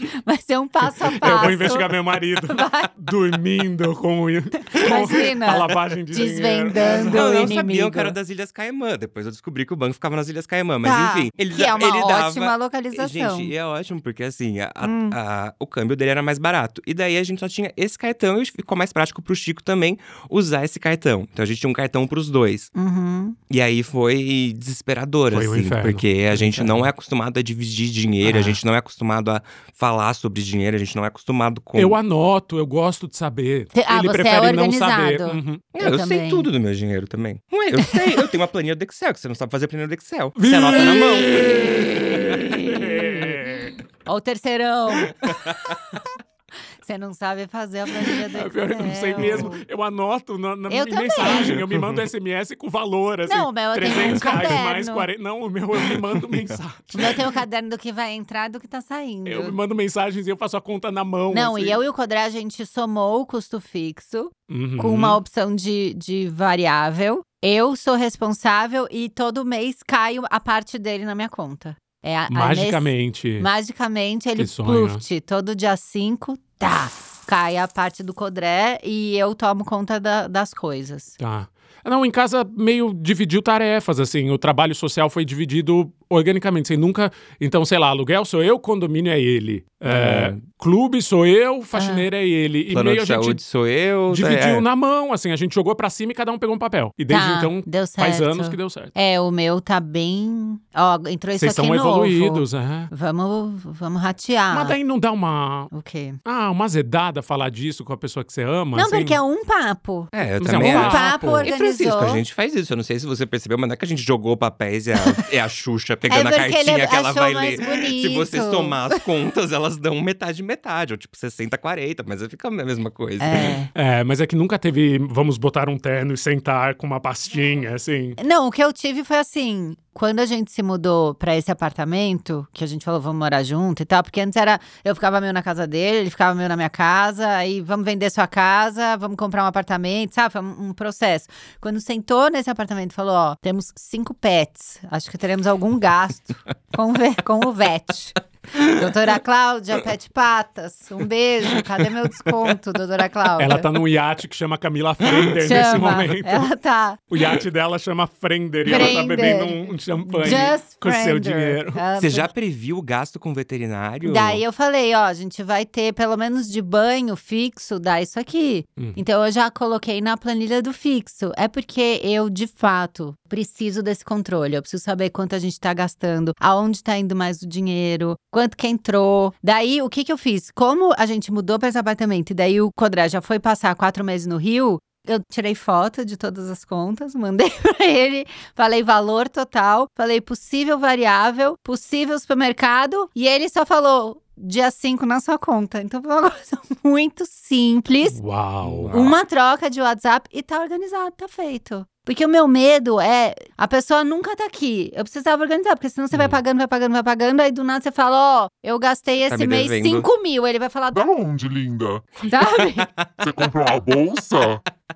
Vai ser um passo a passo. Eu vou investigar meu marido dormindo com, o- com Imagina, a lavagem de dinheiro. Desvendando Não, eu o não inimigo. sabia que era das Ilhas Caimã. Depois eu descobri que o banco ficava nas Ilhas Caimã. Mas Tá, enfim, ele, que é uma ele dava. ótima localização. Gente, e é ótimo, porque assim, a- a- Hum. a- o câmbio dele era mais barato. E daí a gente só tinha esse cartão e ficou mais prático pro Chico também usar esse cartão. Então a gente tinha um cartão pros dois. Uhum. E aí foi desesperador, Foi um assim, inferno. porque a gente inferno. não é acostumado a dividir dinheiro, É. a gente não é acostumado a falar sobre dinheiro, a gente não é acostumado com. Eu anoto, eu gosto de saber. Te- ah, você ele é prefere não organizado. saber. Uhum. É, Eu eu também. sei tudo do meu dinheiro também. Ué, eu sei, eu tenho uma planilha do Excel, que você não sabe fazer planilha do Excel. Você anota na mão. Ó o terceirão. Você não sabe fazer a planilha do É pior que eu não sei Excel. mesmo. Eu anoto na, na Eu minha também. mensagem, eu me mando SMS com valor, assim. Não, o meu eu tenho um 300 reais mais caderno. 40. Não, o meu eu me mando mensagem. Eu tenho o caderno do que vai entrar e do que tá saindo. Eu me mando mensagens e eu faço a conta na mão. Não, assim. e eu e o Codré, a gente somou o custo fixo Uhum. com uma opção de, de variável. Eu sou responsável e todo mês cai a parte dele na minha conta. É a, a nesse- Magicamente. magicamente, ele Que sonho. né? pluft. Todo dia 5, tá, cai a parte do Codré e eu tomo conta da- das coisas. Tá. Não, em casa meio dividiu tarefas, assim. O trabalho social foi dividido organicamente, sem nunca. Então, sei lá, aluguel sou eu, condomínio é ele. É, Clube sou eu, faxineira Ah. é ele. E Plano meio de a gente saúde sou eu. dividiu é. na mão, assim. A gente jogou pra cima e cada um pegou um papel. E desde Tá, então, deu certo. faz anos que deu certo. É, o meu tá bem. Ó, entrou isso Vocês aqui são novo. Ah. evoluídos, é. Vamos, vamos ratear. Mas daí não dá uma. O quê? Ah, uma zedada falar disso com a pessoa que você ama. não, assim? porque é um papo. É, eu Mas é também um acho. Um papo papo. E organizou. Francisco, a gente faz isso. Eu não sei se você percebeu, mas não é que a gente jogou papéis e a, e a Xuxa é pegando a porque cartinha ele que ela achou vai mais ler. bonito. Se você somar as contas, elas dão metade e metade, ou tipo 60, 40, mas fica a mesma coisa. É. É, mas é que nunca teve. Vamos botar um terno e sentar com uma pastinha, assim. Não, o que eu tive foi assim. Quando a gente se mudou pra esse apartamento, que a gente falou, vamos morar junto e tal, porque antes era eu ficava meio na casa dele, ele ficava meio na minha casa, aí vamos vender sua casa, vamos comprar um apartamento, sabe? Foi um, um processo. Quando sentou nesse apartamento, falou: ó, temos cinco pets, acho que teremos algum gasto com, o ve- com o VET. Doutora Cláudia, Pet Patas, um beijo, cadê meu desconto, doutora Cláudia? Ela tá num iate que chama Camila Frender nesse Chama, momento. Ela tá. O iate dela chama Frender e ela tá Frender. bebendo um, um champanhe Just com seu Frender. dinheiro. Ela Você já previu o gasto com o veterinário? Daí eu falei, ó, a gente vai ter pelo menos de banho fixo, dá isso aqui. Então eu já coloquei na planilha do fixo. É porque eu, de fato, preciso desse controle. Eu preciso saber quanto a gente tá gastando, aonde tá indo mais o dinheiro, quanto que entrou. Daí, o que que eu fiz? Como a gente mudou pra esse apartamento e daí o Codré já foi passar quatro meses no Rio, eu tirei foto de todas as contas, mandei pra ele, falei valor total, falei possível variável, possível supermercado, e ele só falou dia 5 na sua conta. Então foi uma coisa muito simples. Uau. Uma troca de WhatsApp e tá organizado, tá feito. Porque o meu medo é a pessoa nunca tá aqui. Eu precisava organizar, porque senão você vai pagando, vai pagando, vai pagando. Aí do nada você fala: Ó, eu gastei Tá esse me mês devendo. 5 mil. Ele vai falar: Da onde, linda? sabe? Você comprou uma bolsa?